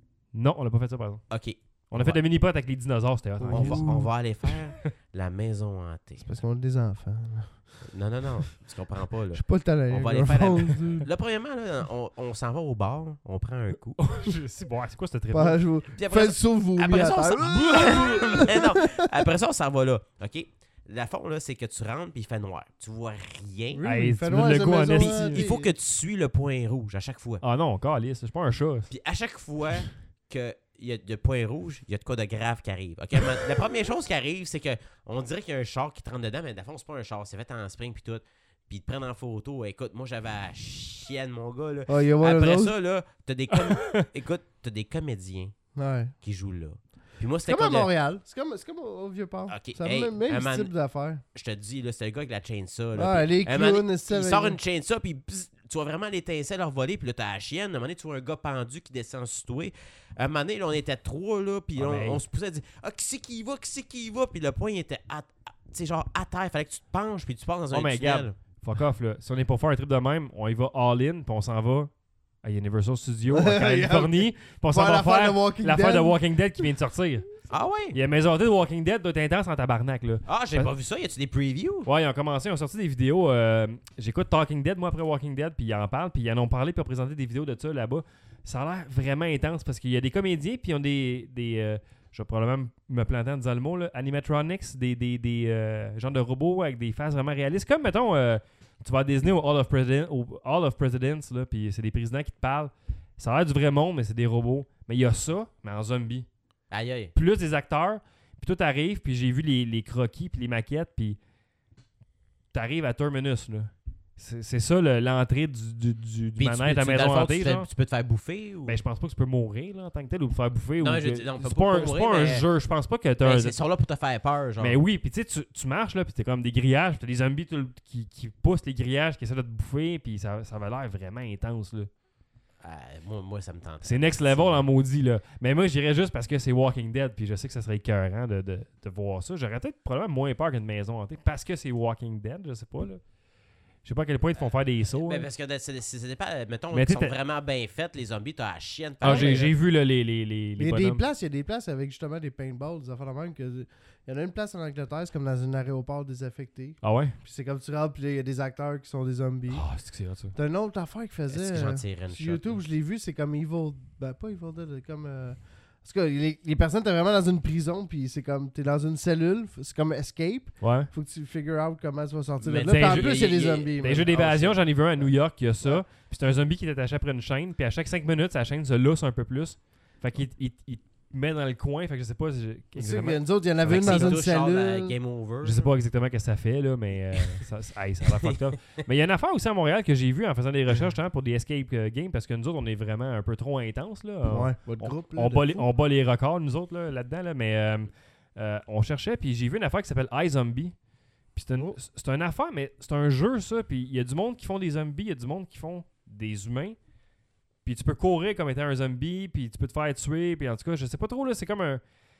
Non, on a pas fait ça, par exemple. OK. On a fait Ouais. le mini-pot avec les dinosaures, c'était hot, On hein. va, on va aller faire la maison hantée. C'est parce qu'on a des enfants. Non, non, non. Tu comprends pas, là. Je suis pas le talent. On va aller faire la- Là, premièrement, là, on, on s'en va au bar, on prend un coup. Je sais- bon, c'est quoi ce trip Pas jouer. Puis après Fais ça- le saut, vous. Après ça, on s'en... Mais non. Après ça, on s'en va là. OK? La fond, là, c'est que tu rentres puis il fait noir. Tu vois rien. Hey, tu me le goût en esti. Il faut que tu suis le point rouge à chaque fois. Ah non, calice, je suis pas un chat. Puis à chaque fois qu'il y a de point rouge, il y a de quoi de grave qui arrive. OK? Ma- La première chose qui arrive, c'est que on dirait qu'il y a un char qui te rentre dedans, mais dans le fond, c'est pas un char. C'est fait en spring puis tout. Puis ils te prennent en photo. Écoute, moi, j'avais la chienne, mon gars, là. Oh, il y a one of Après those. ça, là, t'as des, com- Écoute, t'as des comédiens Ouais. qui jouent là. Puis moi, c'était C'est comme à comme... le- Montréal. C'est comme, c'est comme au au Vieux-Port. Ok, C'est le hey, même- même un man- type d'affaires. je te dis, là, c'est le gars avec la chainsaw. Là, Ah, Puis, les un moment donné, clowns, c'est Il avec- sort une chainsaw, puis bzz, tu vois vraiment l'étincelle leur voler, puis là, t'as la chienne. À un moment donné, tu vois un gars pendu qui descend sur toi. À un moment donné, là, on était trois, là, puis Ah, on, mais- on se poussait à dire Ah, qui c'est qui y va, qui c'est qui y va, puis le point, il était à, à- tu sais, genre à terre. Fallait que tu te penches, puis tu passes dans Oh, un mais tunnel. regarde. Fuck off, là. Si on est pour faire un trip de même, on y va all-in, puis on s'en va à Universal Studios, en Californie, puis on s'en Faire va l'affaire faire de Walking l'affaire de Dead. Walking Dead qui vient de sortir. Ah ouais Il y a Maison Hantée de Walking Dead, doit être intense en tabarnak, là. Ah, j'ai pas vu ça. Y a-tu des previews Ouais, ils ont commencé, ils ont sorti des vidéos. euh, J'écoute Talking Dead, moi, après Walking Dead, puis ils en parlent, puis ils en ont parlé, puis ils ont présenté des vidéos de ça là-bas. Ça a l'air vraiment intense parce qu'il y a des comédiens, puis ils ont des. des euh, je vais probablement me planter en disant le mot, là, animatronics, des, des, des euh, genres de robots avec des faces vraiment réalistes. Comme, mettons, euh, tu vas à Disney au Hall of, President, au Hall of Presidents, là, puis c'est des présidents qui te parlent. Ça a l'air du vrai monde, mais c'est des robots. Mais il y a ça, mais en zombie Aïe, aïe. plus des acteurs, puis tout arrive, puis j'ai vu les, les croquis, puis les maquettes, puis t'arrives à Terminus, là. C'est c'est ça le- l'entrée du, du, du, du Puis tu, manège peux- à tu- maison dans le fond, hantée, tu, te fais- genre. tu peux te faire bouffer ou. Ben, je pense pas que tu peux mourir, là, en tant que tel, ou te faire bouffer. Non, ou je que- dis- non, on peut C'est pas, un- pas- pas c'est mourir, pas un mais- jeu, je pense pas que t'as Mais un... Ben, c'est- Ils sont là pour te faire peur, genre. Mais oui, puis tu sais, tu- tu marches, là, puis t'es comme des grillages, puis t'as des zombies tout le- qui, qui poussent les grillages, qui essaient de te bouffer, puis ça, ça avait l'air vraiment intense, là. Ah, moi, moi, ça me tente. C'est next level en maudit, là. Mais moi, j'irais juste parce que c'est Walking Dead, puis je sais que ça serait écœurant de, de, de voir ça. J'aurais peut-être probablement moins peur qu'une maison hantée parce que c'est Walking Dead, je sais pas, là. Je sais pas à quel point ils te font faire des sauts. Mais hein. parce que de- c'est- c'est- ça dépend, euh, mettons, Mais ils tu sont sais, t'as- vraiment bien faites, les zombies, t'as la chienne. Ah, pareil, j'ai là. j'ai vu, là, les, les, les, les Il y a des bonhommes. places, il y a des places avec justement des paintballs, des affaires de même. Que... Il y en a une place en Angleterre, c'est comme dans un aéroport désaffecté. Ah ouais? Puis c'est comme tu rentres, puis là, il y a des acteurs qui sont des zombies. Ah, c'est que c'est hot, ça. T'as une autre affaire qui Est-ce faisait. que euh, j'en tirerais une Sur shot, YouTube, là? je l'ai vu, c'est comme Evil. Ben, pas Evil Dead, comme. euh, En tout cas, les, les personnes, t'es vraiment dans une prison, puis c'est comme. T'es dans une cellule, f- c'est comme Escape. Ouais. Faut que tu figure out comment tu vas sortir de Mais là. t'sais, Puis en je- plus, il y a des il- il- zombies. Dans man. les jeux d'évasion, j'en ai vu un à New York, il y a Ouais. ça. Puis c'est un zombie qui est attaché après une chaîne, puis à chaque 5 minutes, sa chaîne se lousse un peu plus. Fait qu'il il, il te met dans le coin, fait que je sais pas si j'ai- Tu sais, exactement- nous autres, il y en avait Avec une ses dans une touches, genre, la cellule. Game over. Je sais pas exactement ce que ça fait, là, mais euh, ça, ça- hey, ça a l'air fucked up. Mais il y a une affaire aussi à Montréal que j'ai vue en faisant des recherches justement, pour des escape euh, games parce que nous autres, on est vraiment un peu trop intense. Là. Ah. On, Ouais, votre groupe. là, on de bat les, fous. on bat les records, nous autres, là, là-dedans, là mais euh, euh, on cherchait, puis j'ai vu une affaire qui s'appelle iZombie. Puis c'est une, Oh. c'est une affaire, mais c'est un jeu, ça. Puis il y a du monde qui font des zombies, il y a du monde qui font des humains. Puis tu peux courir comme étant un zombie, puis tu peux te faire tuer. Puis en tout cas, je sais pas trop, là, c'est comme un.